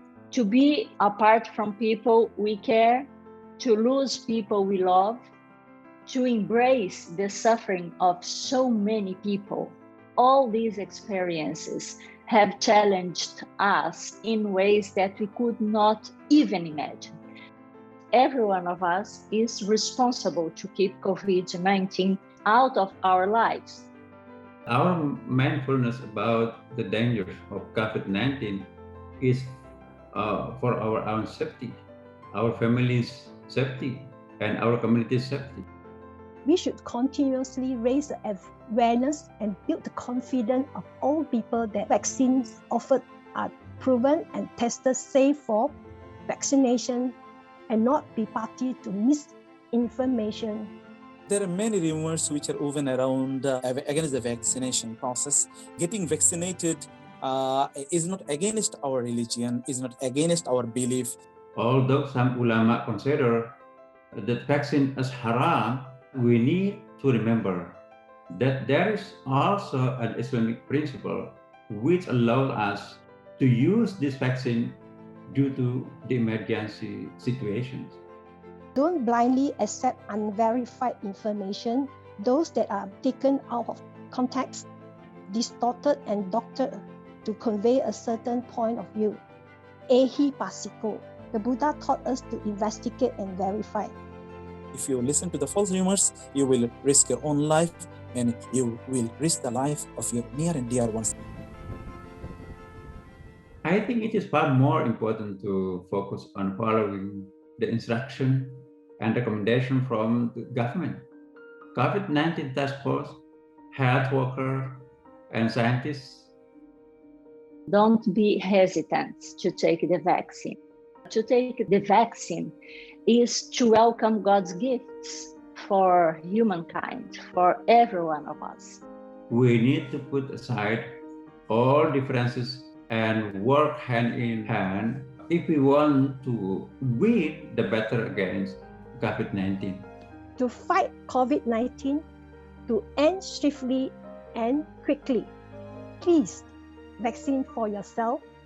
To be apart from people we care, to lose people we love, to embrace the suffering of so many people. All these experiences have challenged us in ways that we could not even imagine. Every one of us is responsible to keep COVID 19 out of our lives. Our mindfulness about the dangers of COVID 19 is uh, for our own safety, our family's safety, and our community's safety we should continuously raise the awareness and build the confidence of all people that vaccines offered are proven and tested safe for vaccination and not be party to misinformation. There are many rumors which are woven around uh, against the vaccination process. Getting vaccinated uh, is not against our religion, is not against our belief. Although some ulama consider that vaccine as haram, we need to remember that there is also an Islamic principle which allows us to use this vaccine due to the emergency situations. Don't blindly accept unverified information, those that are taken out of context, distorted, and doctored to convey a certain point of view. Ehi passiko. The Buddha taught us to investigate and verify. If you listen to the false rumors, you will risk your own life and you will risk the life of your near and dear ones. I think it is far more important to focus on following the instruction and recommendation from the government. COVID-19 task force, health worker, and scientists. Don't be hesitant to take the vaccine. To take the vaccine is to welcome God's gifts for humankind, for every one of us. We need to put aside all differences and work hand in hand if we want to win the battle against COVID 19. To fight COVID 19, to end swiftly and quickly, please vaccine for yourself,